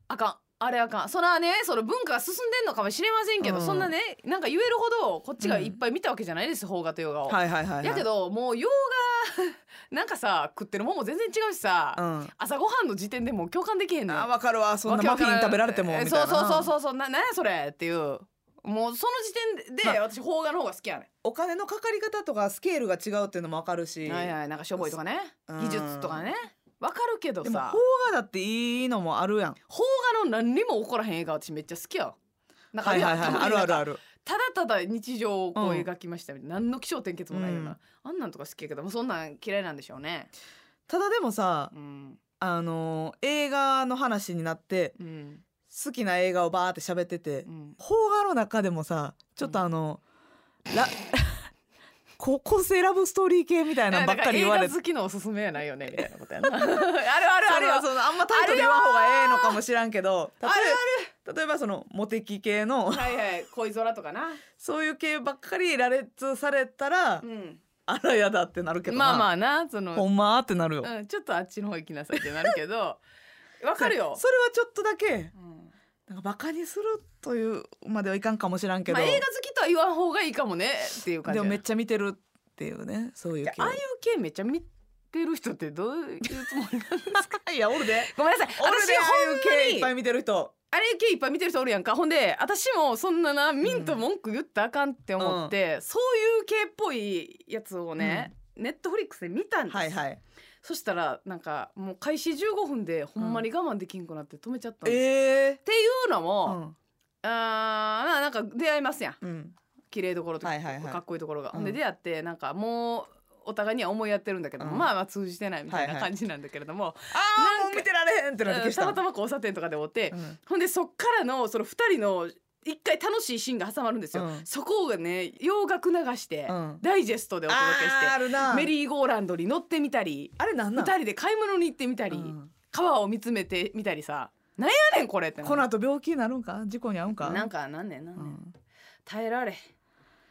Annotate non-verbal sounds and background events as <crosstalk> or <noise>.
あかんあれあかんそらねその文化が進んでんのかもしれませんけど、うんそんなねなんか言えるほどこっちがいっぱい見たわけじゃないです邦画と洋画を。はいはいはい、はい、やけどもう洋画 <laughs> なんかさ食ってるもんも全然違うしさ、うん朝ごはんの時点でもう共感できへんねんあわかるわそんなわけマわフかィらンん食べられてもみたいなえそうそうそうそうそうななんやそれっていうもうその時点で、まあ私邦画の方が好きやねお金のかかり方とかスケールが違うっていうのもわかるし、ん、はいはいなんかしょぼいとかねうん技術とかねわかるけどでもさ邦画だっていいのもあるやん邦画の何にも起こらへん映画私めっちゃ好きやわなんかはいるやんはいはいたあまにるなあんかるあるただただ日常をこううん描きましたみたいな、何の気象転結もないような、あんなんとか好きやけどもうそんなん嫌いなんでしょうねただでもさうんあのー映画の話になってうん好きな映画をバーって喋っててうん邦画の中でもさちょっとあの、 <laughs> ラ高校生ラブストーリー系みたいなのばっかり言われだからて映画好きのおすすめやな <laughs> いよねみたいなことやなあるあるあるよそのそのあんまタイトル言わん方がええのかもしらんけど例えある例えばそのモテキ系の <laughs> はいはい恋空とかな、そういう系ばっかり羅列されたら、うん、あらやだってなるけどなまあまあなそのほんまーってなるよ、うん、ちょっとあっちの方行きなさいってなるけど <laughs> わかるよそれはちょっとだけうんなんかバカにするというまではいかんかもしらんけど、まあ、映画好きとは言わん方がいいかもねっていう感でじやもなめっちゃ見てるっていうねそういうじゃあああいう系めっちゃ見てる人ってどういうつ <laughs> もりなんですか系いやおるでごめん <laughs> なさいおるでああいう私ほんま系いっにぱい見てる人あれ系いっぱい見てる人おるやんかほんで私もそんななミント文句言ったらあかんって思って、そういう系っぽいやつをね、ネットフリックスで見たんです、はいはいそしたらなんかもう開始15分でほんまに我慢できんくなって止めちゃったんでえす、っていうのー、も、んあーななんか出会いますやんうん綺麗どころとか、はいはいはいかっこいいところが、うんほんで出会ってなんかもうお互いには思いやってるんだけども、うんまあまあ通じてないみたいはいなはい感じなんだけれども、あなんーかもう見てられへんってなってうん消したたまたま交差点とかでおって、うんほんでそっからのその2人の一回楽しいシーンが挟まるんですよ、うんそこをね洋楽流して、うんダイジェストでお届けしあーあてるなメリーゴーランドに乗ってみたりあれなんな2ん人で買い物に行ってみたり、うん川を見つめてみたりさなんやねんこれってなこの後病気になるんか事故に遭うんかなんかなんねんなんねん、うん耐えられへん